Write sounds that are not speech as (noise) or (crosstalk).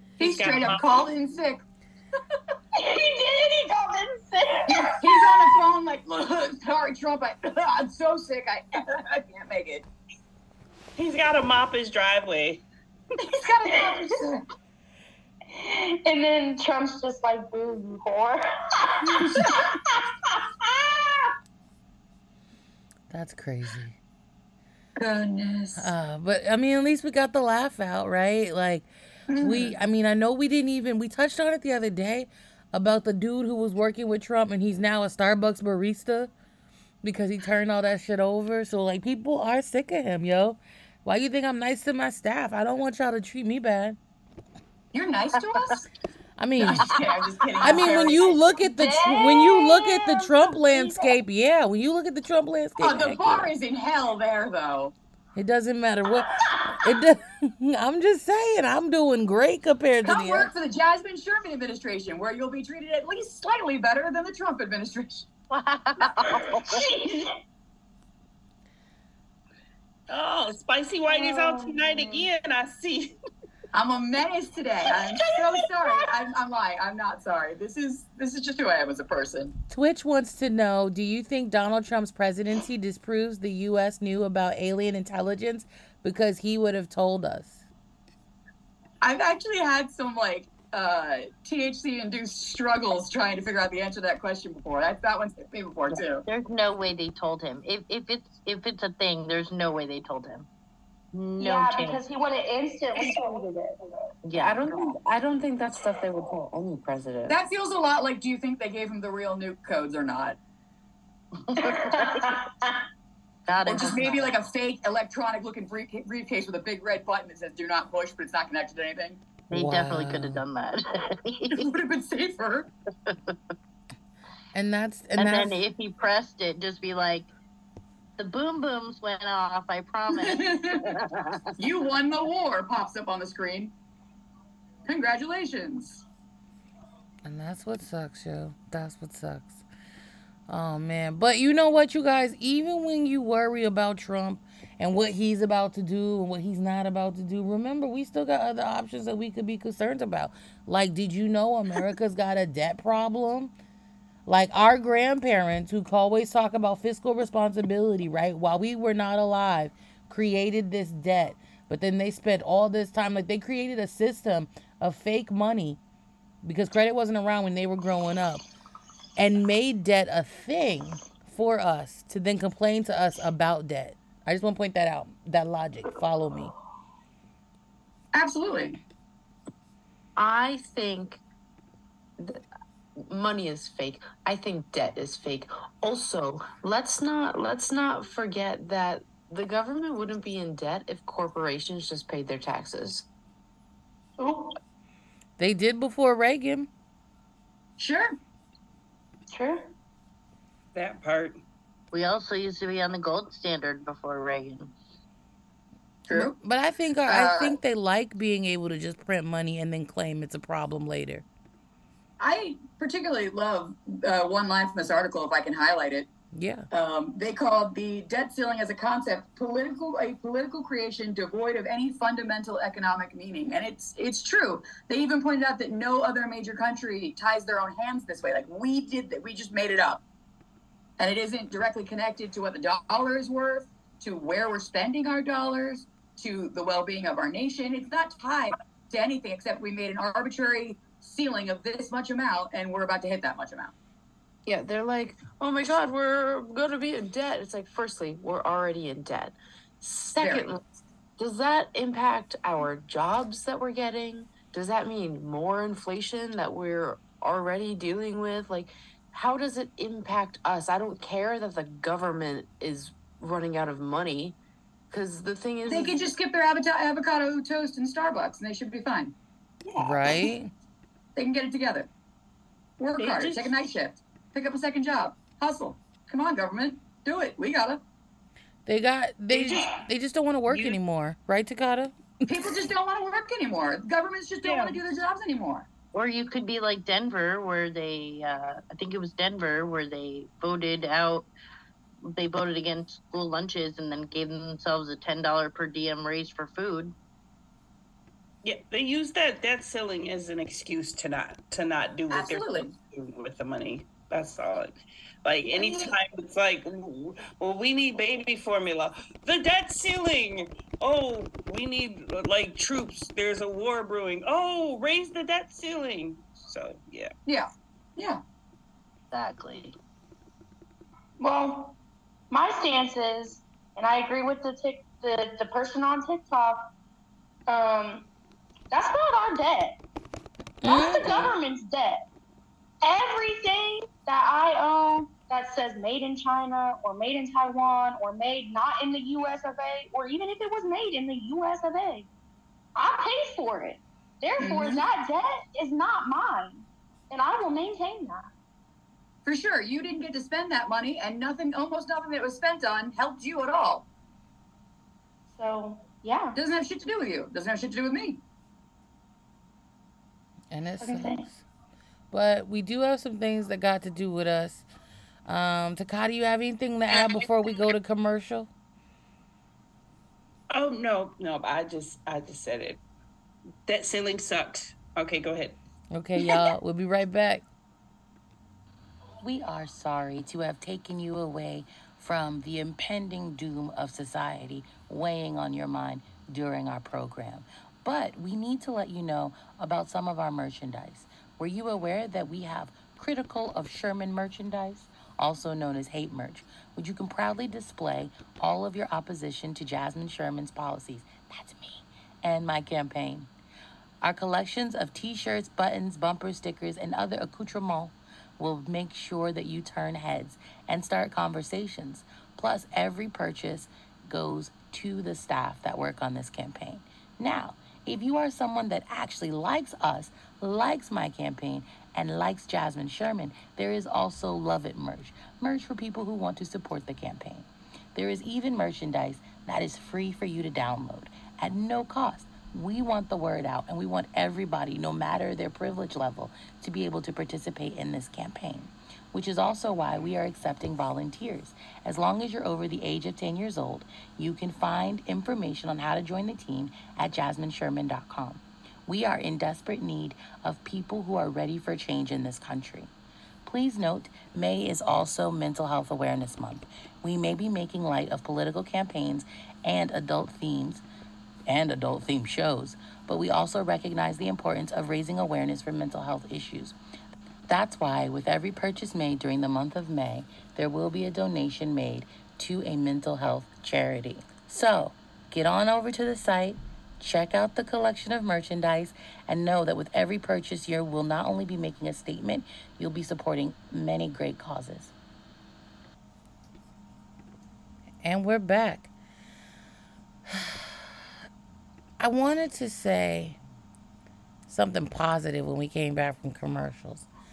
he He's got straight up called in sick. He did. He got in sick. He's on the phone like, "Sorry, Trump, I, (laughs) I'm so sick, I, (laughs) I can't make it." He's got to mop his driveway. He's got to a doctor. And then Trump's just like, "Boo, you whore." That's crazy. Goodness. Uh, but I mean, at least we got the laugh out, right? Like, we, mm. I mean, I know we didn't even, we touched on it the other day about the dude who was working with Trump and he's now a Starbucks barista because he turned all that shit over. So, like, people are sick of him, yo. Why you think I'm nice to my staff? I don't want y'all to treat me bad. You're nice to us. I mean, (laughs) I'm just kidding. I'm just kidding. I mean, when you look at the tr- when you look at the Trump landscape, yeah. When you look at the Trump landscape, Oh, the bar is in hell there, though. It doesn't matter what. It. does- (laughs) I'm just saying, I'm doing great compared to the. Come the. work for the Jasmine Sherman administration, where you'll be treated at least slightly better than the Trump administration. (laughs) Oh, Spicy White is out Oh, tonight again. I see. (laughs) I'm a menace today. I'm so sorry. I'm, I'm lying. I'm not sorry. This is this is just who I am as a person. Twitch wants to know: Do you think Donald Trump's presidency disproves the U.S. knew about alien intelligence because he would have told us? I've actually had some like uh, THC induced struggles trying to figure out the answer to that question before. That that one's hit me before too. There's no way they told him. If if it's if it's a thing, there's no way they told him. No yeah, chance. because he would have instantly tweeted it. yeah. I don't think I don't think that's stuff they would tell any president. That feels a lot like. Do you think they gave him the real nuke codes or not? (laughs) God, Or just maybe not. like a fake electronic looking briefcase with a big red button that says "Do not push," but it's not connected to anything. They definitely could have done that. (laughs) It would have been safer. (laughs) And that's and, and that's then if he pressed it, just be like, "The boom booms went off. I promise." (laughs) you won the war. Pops up on the screen. Congratulations. And that's what sucks, yo. That's what sucks. Oh man. But you know what, you guys, even when you worry about Trump and what he's about to do and what he's not about to do, remember we still got other options that we could be concerned about. Like, did you know America's got a debt problem? Like our grandparents who always talk about fiscal responsibility, right? While we were not alive, created this debt. But then they spent all this time, like they created a system of fake money because credit wasn't around when they were growing up and made debt a thing for us to then complain to us about debt. I just want to point that out. That logic. Follow me. Absolutely. I think th- money is fake. I think debt is fake. Also, let's not let's not forget that the government wouldn't be in debt if corporations just paid their taxes. Ooh, They did before Reagan. Sure. Sure. That part. we also used to be on the gold standard before Reagan. True. But I think I Uh, think they like being able to just print money and then claim it's a problem later. I particularly love uh, one line from this article, if I can highlight it. Yeah. Um, they called the debt ceiling as a concept political a political creation devoid of any fundamental economic meaning, and it's it's true. They even pointed out that no other major country ties their own hands this way. Like we did that, we just made it up, and it isn't directly connected to what the dollar is worth, to where we're spending our dollars. to the well-being of our nation. It's not tied to anything except we made an arbitrary ceiling of this much amount, and we're about to hit that much amount. Yeah, they're like, oh my God, we're gonna be in debt. It's like, firstly, we're already in debt. Secondly, does that impact our jobs that we're getting? Does that mean more inflation that we're already dealing with? Like, how does it impact us? I don't care that the government is running out of money. Because the thing is, They can just skip their avocado, avocado toast in Starbucks, and they should be fine. Right? (laughs) They can get it together. Work They harder, just- take a night shift, pick up a second job, hustle. Come on, government, do it. We gotta. They got they They just just- they just don't want to work you- anymore, right, Takata? People just don't want to work anymore. Governments just don't Yeah. want to do their jobs anymore. Or you could be like Denver, where they, uh, I think it was Denver, where they voted out, they voted against school lunches and then gave themselves a $10 per diem raise for food. Yeah, they use that debt ceiling as an excuse to not to not do what Absolutely. they're supposed to with the money. That's all. Like anytime it's like, well, we need baby formula. The debt ceiling. Oh, we need like troops. There's a war brewing. Oh, raise the debt ceiling. So yeah. Yeah, yeah. Exactly. Well, my stance is, and I agree with the tic, the, the person on TikTok. Um, that's not our debt. That's the government's debt. Everything that I own that says made in China or made in Taiwan or made not in the US of A, or even if it was made in the US of A, I paid for it. Therefore, Mhm. that debt is not mine. And I will maintain that. For sure, you didn't get to spend that money, and nothing, almost nothing that was spent on helped you at all. So, yeah. Doesn't have shit to do with you. Doesn't have shit to do with me. And it Okay, thanks. sucks. But we do have some things that got to do with us. Um, Takata, you have anything to add before we go to commercial? Oh no, no. I just I just said it. That ceiling sucks. Okay, go ahead. Okay, y'all. (laughs) We'll be right back. We are sorry to have taken you away from the impending doom of society weighing on your mind during our program. But we need to let you know about some of our merchandise. Were you aware that we have critical of Sherman merchandise, also known as hate merch, which you can proudly display all of your opposition to Jasmine Sherman's policies? That's me and my campaign. Our collections of t shirts, buttons, bumper stickers, and other accoutrements will make sure that you turn heads and start conversations. Plus, every purchase goes to the staff that work on this campaign. Now, if you are someone that actually likes us, likes my campaign, and likes Jasmine Sherman, there is also Love It merch. Merch for people who want to support the campaign. There is even merchandise that is free for you to download at no cost. We want the word out and we want everybody, no matter their privilege level, to be able to participate in this campaign, which is also why we are accepting volunteers. As long as you're over the age of 10 years old, you can find information on how to join the team at jasminesherman.com. We are in desperate need of people who are ready for change in this country. Please note, May is also Mental Health Awareness Month. We may be making light of political campaigns and adult themes and adult themed shows, but we also recognize the importance of raising awareness for mental health issues. That's why, with every purchase made during the month of May, there will be a donation made to a mental health charity. So, get on over to the site, check out the collection of merchandise, and know that with every purchase, you will not only be making a statement, you'll be supporting many great causes. And we're back. (sighs) I wanted to say something positive when we came back from commercials.